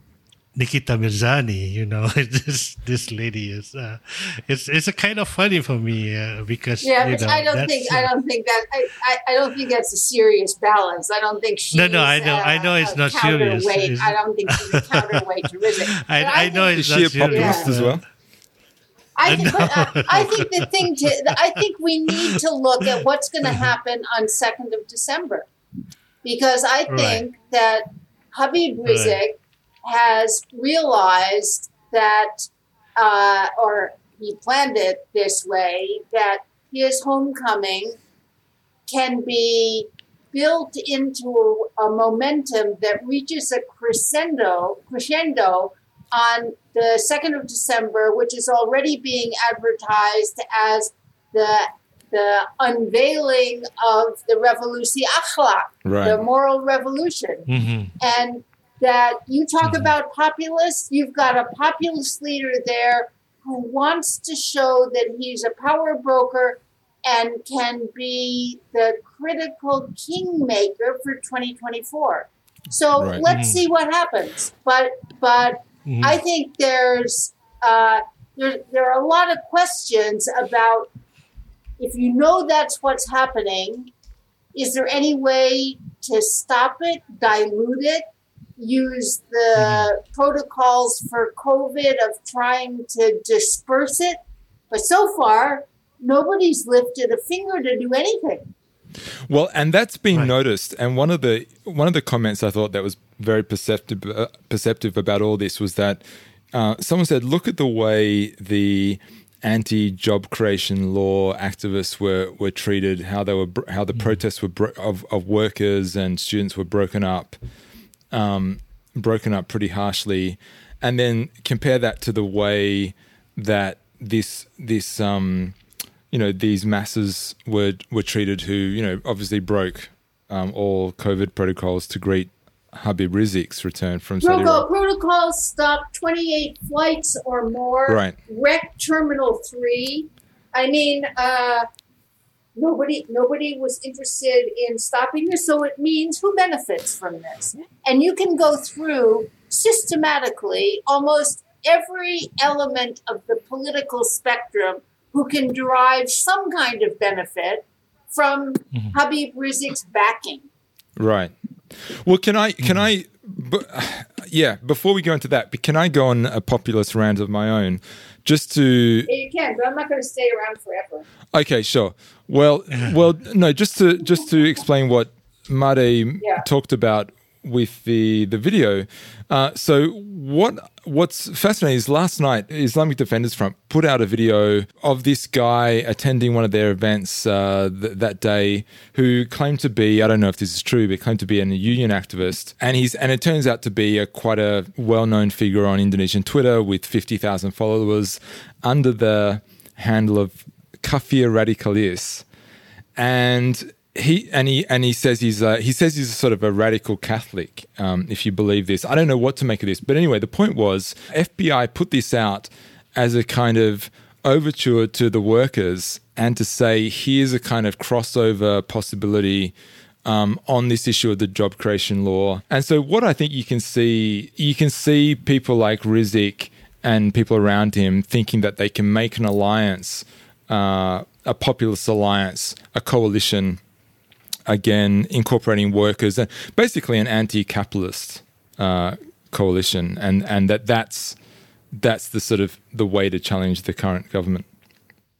Nikita Mirzani. You know, this this lady is uh, it's it's a kind of funny for me uh, because Yeah, you know, I don't think I don't think that I, I, I don't think that's a serious balance. I don't think she's No, no, I know- uh, I know it's not serious. counterweight. It's- I don't think she's a counterweight to Rizieq. I, But I, know think- Is it's she a serious. populist Yeah. as well? I think, but, uh, I think the thing to I think we need to look at what's going to happen on second of December, because I Right. think that Habib Right. Has realized that, uh, or he planned it this way, that his homecoming can be built into a momentum that reaches a crescendo crescendo on the 2nd of December, which is already being advertised as the the unveiling of the Revolution Akhlaq, the moral revolution. Mhm. And that you talk Mhm. about populists, you've got a populist leader there who wants to show that he's a power broker and can be the critical kingmaker for 2024. So Right. let's Mhm. see what happens. But but Mhm. I think there's uh, there there are a lot of questions about if you know that's what's happening. Is there any way to stop it, dilute it, use the protocols for COVID of trying to disperse it? But so far, nobody's lifted a finger to do anything. Well, and that's been Right. noticed. And one of the one of the comments I thought that was very perceptive uh, perceptive about all this was that uh, someone said, "Look at the way the anti-job creation law activists were were treated. How they were how the protests were bro- of of workers and students were broken up, um, broken up pretty harshly, and then compare that to the way that this this um, you know these masses were were treated who you know obviously broke um, all COVID protocols to greet Habib Rizieq's return from Saudi Arabia. protocols stopped 28 flights or more. Right. Wrecked Terminal 3. I mean, uh, nobody nobody was interested in stopping this, so it means who benefits from this? And you can go through systematically almost every element of the political spectrum who can derive some kind of benefit from Mhm. Habib Rizieq's backing. Right. Well, can I can I b- yeah, before we go into that, can I go on a populist rant of my own just to You can, but I'm not going to stay around forever. Okay, sure. Well, well, no, just to just to explain what Made Yeah. talked about with the the video. Uh, so what what's fascinating is last night Islamic Defenders Front put out a video of this guy attending one of their events uh, th- that day who claimed to be I don't know if this is true but claimed to be a union activist and he's and it turns out to be a quite a well known figure on Indonesian Twitter with fifty thousand followers under the handle of Kafir Radicalis and he and he and he says he's uh, he says he's a sort of a radical Catholic. Um, if you believe this, I don't know what to make of this. But anyway, the point was FPI put this out as a kind of overture to the workers and to say here's a kind of crossover possibility um, on this issue of the job creation law. And so, what I think you can see, you can see people like Rizieq and people around him thinking that they can make an alliance, uh, a populist alliance, a coalition, again incorporating workers and basically an anti-capitalist uh, coalition, and and that that's that's the sort of the way to challenge the current government?